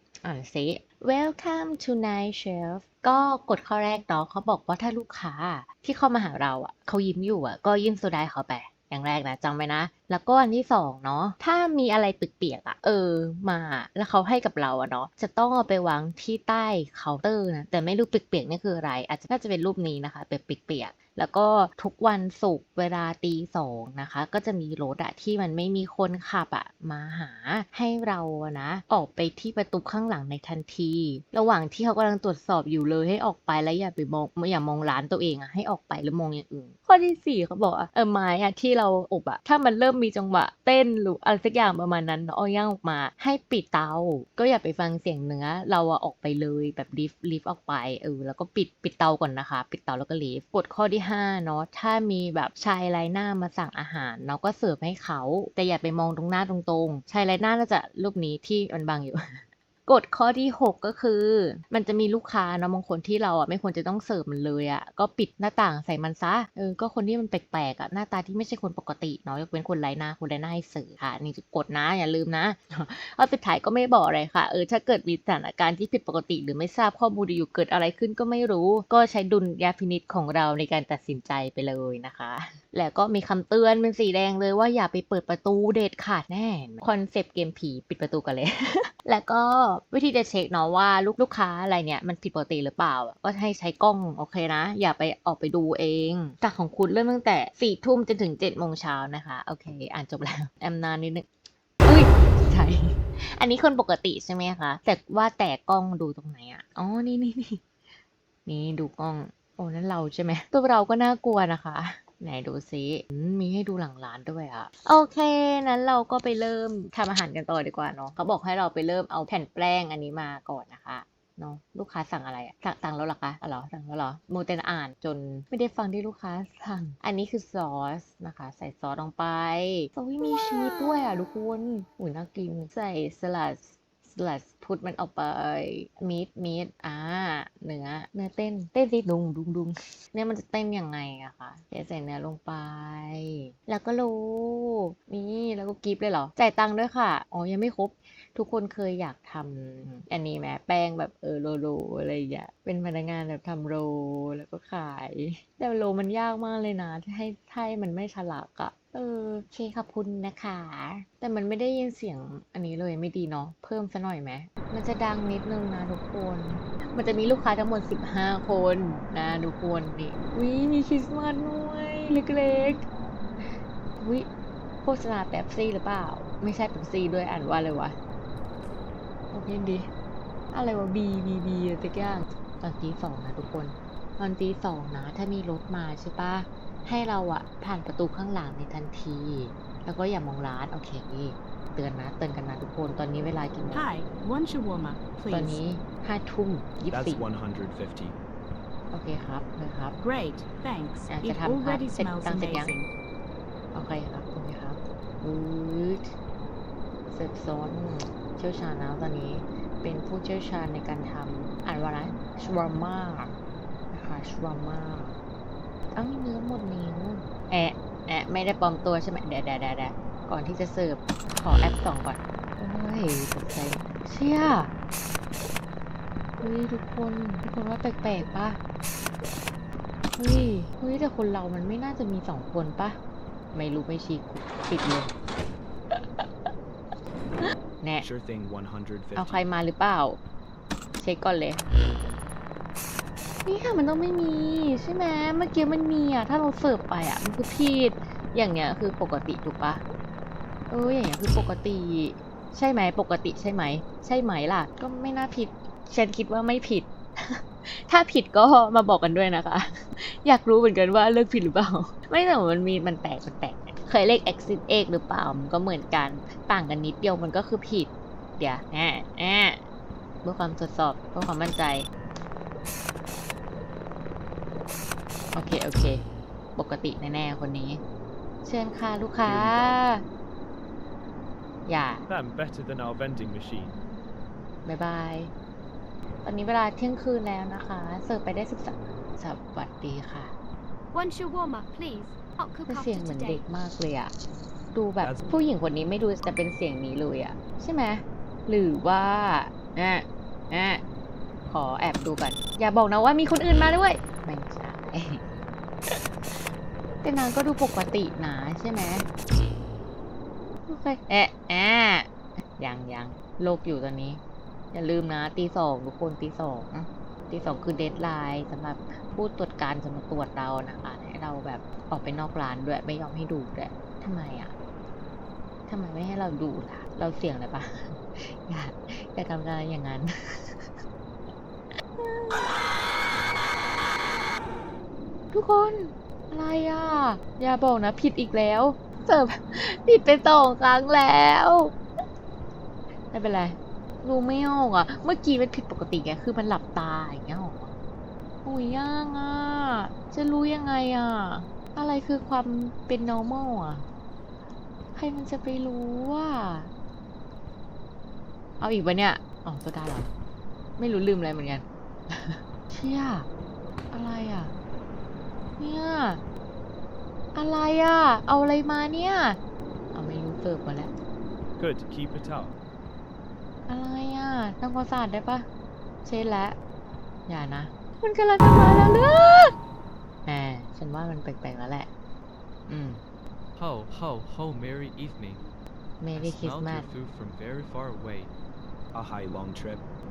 อ่านสิ Welcome to Night Chef ก็กดข้อแรกเนาะเขาบอกว่าถ้าลูกค้าที่เข้ามาหาเราอะเขายิ้มอยู่อะ ก็ยื่นโซดายเขาไป อย่างแรกนะจำไว้นะ แล้วก็อันที่สองเนาะถ้ามีอะไรเปียกๆอะ เออ มาแล้วเขาให้กับเราอะเนาะจะต้องเอาไปวางที่ใต้เคาน์เตอร์นะแต่ไม่รู้เปียกๆนี่คืออะไร อาจจะน่าจะเป็นรูปนี้นะคะเป็นเปียกๆแล้วก็ทุกวันศุกร์เวลาตีสองนะคะ ก็จะมีรถอะที่มันไม่มีคนขับอะมาหาให้เราอะนะ ออกไปที่ประตูข้างหลังในทันที ระหว่างที่เขากำลังตรวจสอบอยู่เลยให้ออกไปแล้วอย่าไปมองอย่ามองร้านตัวเองอะให้ออกไปแล้วมองอย่างอื่น ข้อที่สี่เขาบอกอะเออไม้อะที่เราอบอะถ้ามันเริ่มมีจังหวะเต้นหรืออะไรสักอย่างประมาณนั้นเนาะเอาย่างออกมา ให้ปิดเตา ก็อย่าไปฟังเสียงเนื้อ เราอะออกไปเลยแบบลิฟลิฟออกไปเออแล้วก็ปิดปิดเตาก่อนนะคะ ปิดเตาแล้วก็ลิฟกฎข้อที่ห้าเนาะถ้ามีแบบชายไร้หน้ามาสั่งอาหาร เราก็เสิร์ฟให้เขา แต่อย่าไปมองตรงหน้าตรงๆชายไร้หน้าน่าจะรูปนี้ที่มันบังอยู่ กฎข้อที่ 6 ก็คือ มันจะมีลูกค้าเนาะบางคนที่เราอะไม่ควรจะต้องเสิร์ฟมันเลยอะก็ปิดหน้าต่างใส่มันซะเออก็คนที่มันแปลกๆอะหน้าตาที่ไม่ใช่คนปกติเนาะยกเว้นคนไร้หน้าคนไร้หน้าให้เสิร์ฟค่ะนี่กฎนะอย่าลืมนะเอาสุดท้ายก็ไม่บอกอะไรค่ะเออถ้าเกิดมีสถานการณ์ที่ผิดปกติ หรือไม่ทราบข้อมูลอยู่เกิดอะไรขึ้นก็ไม่รู้ ก็ใช้ดุลยาพินิจของเราในการตัดสินใจไปเลยนะคะ แล้วก็มีคำเตือนเป็นสีแดงเลยว่าอย่าไปเปิดประตูเด็ดขาดแน่คอนเซปต์เกมผีปิดประตูกันเลย แล้วก็วิธีจะเช็คเนาะว่าลูกลูกค้าอะไรเนี่ยมันผิดปกติหรือเปล่า ก็ให้ใช้กล้องโอเคนะ อย่าไปออกไปดูเองแต่ของคุณเริ่มตั้งแต่สี่ทุ่มจนถึงเจ็ดโมงเช้านะคะโอเค อ่านจบแล้วแอมนานนิดนึงอุ้ยใช่อันนี้คนปกติใช่ไหมคะแต่ว่าแต่กล้องดูตรงไหนอะอ๋อนี่นี่นี่นี่ดูกล้องโอ้นั่นเราใช่ไหมตัวเราก็น่ากลัวนะคะ ไหนดูซิมีให้ดูหลังร้านด้วยอะโอเค นั้นเราก็ไปเริ่มทำอาหารกันต่อดีกว่าเนาะเขาบอกให้เราไปเริ่มเอาแผ่นแป้งอันนี้มาก่อนนะคะเนาะลูกค้าสั่งอะไรอะสั่งสั่งแล้วหรอคะอ๋อเหรอสั่งแล้วเหรอโมเตนอ่านจนไม่ได้ฟังที่ลูกค้าสั่ง อันนี้คือซอสนะคะ ใส่ซอสลงไปโอ้ยมีชีสด้วยอะทุกคนอุ้ยน่ากินใส่สลัด สลัดพุทมันออกไปมีดมีดอ่าเนื้อเนื้อเต้น เต้นสิดุงดุงดุงเนี่ยมันจะเต้นยังไงอะคะเดี๋ยวใส่เนื้อลงไป แล้วก็โรล นี่แล้วก็กรีบเลยเหรอ จ่ายตังค์ด้วยค่ะ อ๋อ ยังไม่ครบ ทุกคนเคยอยากทำอันนี้ไหมแป้งแบบเออโลโลอะไรอย่างเงี้ย เป็นพนักงานแบบทำโรแล้วก็ขาย แต่โรมันยากมากเลยนะที่ให้ให้มันไม่ฉลักอะเออโอเคขอบคุณนะคะ แต่มันไม่ได้ยินเสียงอันนี้เลยไม่ดีเนาะ เพิ่มซะหน่อยไหม มันจะดังนิดนึงนะทุกคน มันจะมีลูกค้าทั้งหมด 15 คนนะทุกคนนี่วิมีคริสต์มาสด้วยเล็กๆวิ โฆษณาแป๊บซี่หรือเปล่า ไม่ใช่แป๊บซี่ด้วยอ่านว่าอะไรวะโอเคดี อะไรวะ B B B อะไรสักอย่างตอนตีสองนะทุกคน ตอนตีสองนะ ถ้ามีรถมาใช่ปะให้เราอะผ่านประตูข้างหลังในทันที แล้วก็อย่ามองร้านโอเคเตือนนะเตือนกันนะทุกคน ตอนนี้เวลากี่โมง Hi, one shawarma, ตอน please. นี้ห้าทุ่มยี่สิบ That's สี่ 150. โอเคครับเลยครับ Great, thanks. Ah, It จะทำครับ already เสร็จ smells ตั้งเสร็จยัง amazing. โอเคครับโอเคครับ อืดเสร็จซ้อนเชี่ยวชาญแล้วตอนนี้เป็นผู้เชี่ยวชาญในการทำอ่านว่าอะไรชวาม่านะคะชวาม่าเอ้าเนื้อหมดนิ้วแอะแอะไม่ได้ปลอมตัวใช่ไหมเดี๋ยวเดี๋ยวเดี๋ยวเดี๋ยวก่อนที่จะเสิร์ฟขอแอปสองก่อนโอ้ยตกใจเชี่ยเฮ้ยทุกคนทุกคนว่าแปลกๆปะเฮ้ยเฮ้ยแต่คนเรามันไม่น่าจะมีสองคนปะ ไม่รู้ไม่ชี้ปิดเลยแน่ Sure thing, 150. เอาใครมาหรือเปล่า เช็คก่อนเลย นี่ค่ะมันต้องไม่มีใช่ไหมเมื่อกี้มันมีอะ ถ้าเราเสิร์ฟไปอะ มันคือผิดอย่างเงี้ยคือปกติถูกปะเอออย่างเงี้ยคือปกติ ใช่ไหมปกติใช่ไหม ใช่ไหมล่ะ ก็ไม่น่าผิด ฉันคิดว่าไม่ผิด ถ้าผิดก็มาบอกกันด้วยนะคะ อยากรู้เหมือนกันว่าเลือกผิดหรือเปล่า ไม่แต่ว่ามันมีมันแปลกมันแปลกเคยเลข exit egg หรือเปล่า มันก็เหมือนกัน ต่างกันนิดเดียวมันก็คือผิด เดี๋ยวแอะแอะเพื่อความตรวจสอบเพื่อความมั่นใจ โอเค โอเค ปกติแน่ๆคนนี้ เชิญค่ะลูกค้า อย่า I'm better than our vending machine. บายบาย ตอนนี้เวลาเที่ยงคืนแล้วนะคะ เสิร์ฟไปได้สิบสามสวัสดีค่ะ One shawarma, please. Hot cook คือเสียง after เหมือนเด็ก today. มากเลยอะดูแบบ That's- ผู้หญิงคนนี้ไม่ดูจะเป็นเสียงนี้เลยอะใช่ไหมหรือว่าอะอะขอแอบดูก่อนอย่าบอกนะว่ามีคนอื่นมาด้วยไม่ใช่แต่นางก็ดูปกตินะใช่ไหมโอเคแอะแอะยังยังโลกอยู่ตอนนี้ อย่าลืมนะ ตีสองทุกคนตีสองตีสองคือเดทไลน์สำหรับผู้ตรวจการจะมาตรวจเรานะคะ ให้เราแบบออกไปนอกร้านด้วย ไม่ยอมให้ดูด้วยทำไมอะทำไมไม่ให้เราดูล่ะ เราเสี่ยงเลยปะอย่าอย่าทำอะไรอย่างนั้นทุกคนอะไรอะ อย่าบอกนะผิดอีกแล้วเสิร์ฟผิดไปสองครั้งแล้ว ไม่เป็นไร รู้ไม่ออกอะ เมื่อกี้มันผิดปกติไงคือมันหลับตาอย่างเงี้ยหรอโอ้ยยากอะ จะรู้ยังไงอะ อะไรคือความเป็น normal อะ ใครมันจะไปรู้ว่า เอาอีกปะเนี่ยอ๋อโซดาเหรอ ไม่รู้ลืมอะไรเหมือนกัน เชี่ย อะไรอะ เนี่ย อะไรอะ เอาอะไรมาเนี่ย เอาไม่รู้เสิร์ฟมาแล้ว Good, keep it up. อะไรอ่ะทำความสะอาดได้ปะเช็ดแล้วอย่านะ มันกำลังจะมาแล้วเนอะแหมฉันว่ามันแปลกๆแล้วแหละ อืม Ho, ho, ho, merry evening. Merry I smelled your food from very far away. A high long trip.